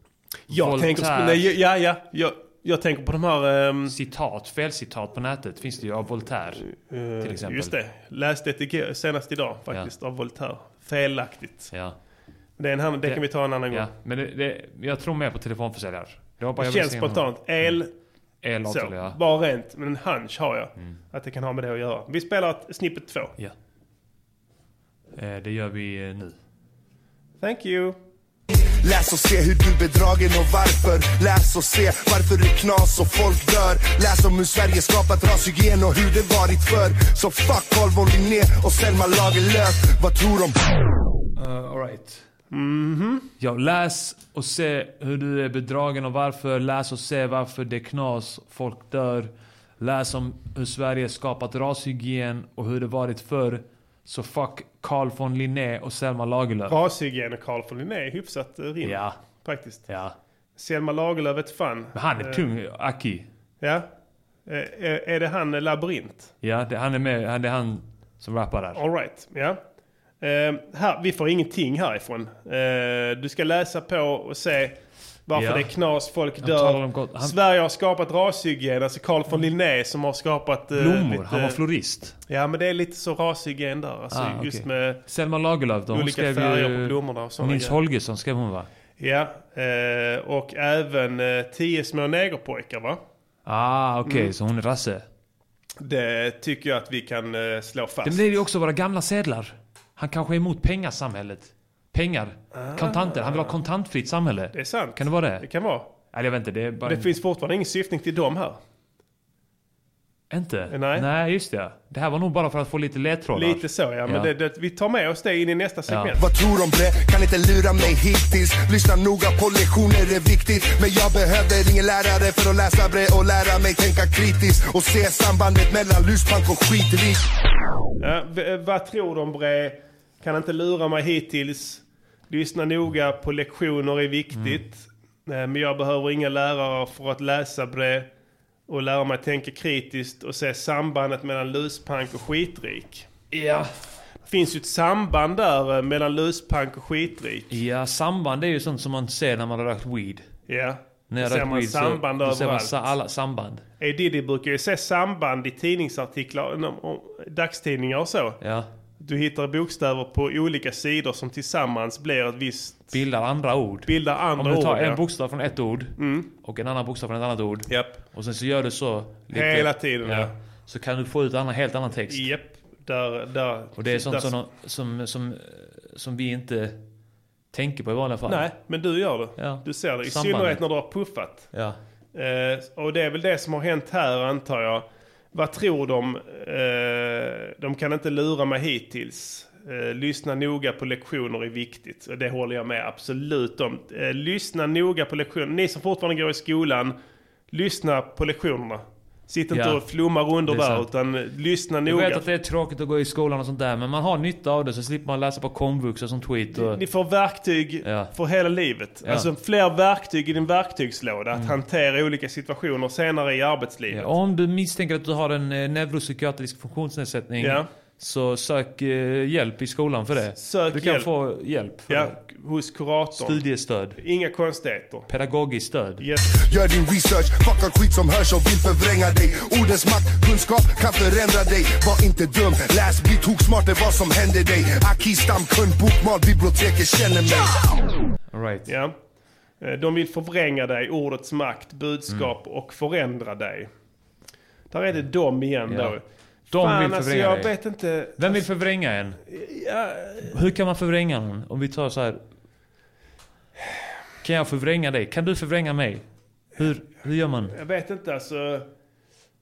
jag Voltaire. tänker... Nej, ja, ja. Jag, jag tänker på de här... ehm, citat, felcitat på nätet finns det ju av Voltaire. eh, till exempel. Just det. Läste ett igår, senast idag faktiskt av Voltaire. Felaktigt. Ja. Det, är en, annan- det kan vi ta en annan ja. gång. Men det, det, jag tror mer på telefonförsäljare. Det, var bara Det jag känns ville se Mm. någon spontant. El, så. Elavtal, ja. Mm. Bara rent. Men en hunch har jag. Att det kan ha med det att göra. Vi spelar ett snippet två. ja. Eh, Det gör vi eh, nu. Thank you. Läs och se hur du bedragen och varför Läs och se varför det är knas och folk dör Läs om hur Sverige skapat rashygien och hur det varit förr Så fuck Carl von Linné och Selma Lagerlöf Vad tror de? Uh, Alright. Mm-hmm. Ja, läs och se hur du är bedragen och varför. Läs och se varför det är knas, folk dör. Läs om hur Sverige skapat rashygien och hur det varit förr. Så fuck Carl von Linné och Selma Lagerlöf. Rashygien och Carl von Linné är hyfsat eh, rim. Ja, Faktiskt. ja. Selma Lagerlöf ett fan. Men han är tung, Aki. Ja. Eh, eh, är det han eh, Labyrint? Ja, det, han är med. Han, det är han som rappar där. Alright, ja. Eh, här, vi får ingenting härifrån. Eh, du ska läsa på och se varför Ja. det är knas, folk talar dör. om gott- han- Mm. Sverige har skapat rashygien, alltså Carl von Linné som har skapat... eh, Blommor. lite- Han var florist. Ja, men det är lite så rashygien där. Alltså, Ah, just okej. med Selma Lagerlöf då. Hon olika skrev färger på ju... blommorna och sådana Nils grejer. Holgersson skrev hon va? Ja, eh, och även eh, Tio små negerpojkar va? Ah, okej. Mm. Så hon är rasse. Det tycker jag att vi kan eh, slå fast. Det blir ju också våra gamla sedlar. Han kanske är emot pengasamhället. Pengar. Kontanter. Han vill ha kontantfritt samhälle. Ah. Det är sant. Kan det vara det? Det kan vara. Eller jag vet inte. Det är bara... Det en- finns fortfarande ingen syftning till dem här. Inte? Nej. just det. Det här var nog bara för att få lite ledtrådar. Lite så ja, men Ja. Det, det, vi tar med oss det in i nästa segment. Vad tror de bre? Kan inte lura mig hittills Lyssna noga på lektioner är viktigt Men jag behöver ingen lärare för att läsa bre och lära mig tänka kritiskt och se sambandet mellan luspank och skitrik eh, Ja, v- vad tror de Bre? Kan inte lura mig hittills. Lyssna noga på lektioner är viktigt. Mm. Eh, Men jag behöver inga lärare för att läsa på det och lära mig tänka kritiskt och se sambandet mellan luspank och skitrik. Ja. Det finns ju ett samband där eh, mellan luspank och skitrik. Ja, samband det är ju sånt som man ser när man har rökt weed. Ja. När Då ser man samband då ser man överallt. sa- alla samband. A. Diddy brukar ju se samband i tidningsartiklar, om- om- dagstidningar och så. Ja. Du hittar bokstäver på olika sidor som tillsammans blir ett visst... Bildar andra ord. Bildar Om andra du tar ord, en ja. Mm. bokstav från ett ord och en annan bokstav från ett annat ord. Japp. Och sen så gör du så. Hela tiden, ja. Så kan du få ut en annan, helt annan text. Japp. Där, där. Och det är sånt där, som, som, som, som vi inte tänker på i vanliga fall. Nej, men du gör det. Ja. Du ser det. I Sambandet. synnerhet när du har puffat. Ja. Eh, och det är väl det som har hänt här antar jag. Vad tror de? Eh, de kan inte lura mig hittills. Eh, lyssna noga på lektioner är viktigt. Och Det håller jag med absolut om. Eh, lyssna noga på lektioner. Ni som fortfarande går i skolan, lyssna på lektionerna. Sitt inte Ja. och flumma runt Det är där sant. utan eh, lyssna Jag noga. vet att det är tråkigt att gå i skolan och sånt där, men man har nytta av det så slipper man läsa på komvux och sånt skit. Och... Ni får verktyg Ja. för hela livet. Ja. Mm. Alltså fler verktyg i din verktygslåda. Att hantera olika situationer senare i arbetslivet. Ja, Om du misstänker att du har en eh, neuropsykiatrisk funktionsnedsättning Ja. så sök eh, hjälp i skolan för det. Sök du kan hjälp. få hjälp. För Ja, det. hos kuratorn. Studiestöd. Inga konstigheter. Pedagogiskt stöd. Gör din research, fucka skit som hörs och vill förvränga dig Ordens makt, kunskap kan förändra dig Var inte dum, läs, bli toksmart, det är vad som händer dig Aki, stamkund, bokmal, biblioteket känner mig All right. Ja. Eh, De vill förvränga dig, ordets makt, budskap Mm. och förändra dig. Där är det de igen Ja. då. De Fan, vill alltså, förvränga jag dig. vet inte. Vem vill förvränga en? Hur kan man förvränga någon? Om vi tar så här. Kan jag förvränga dig? Kan du förvränga mig? Hur, hur gör man? Jag vet inte alltså.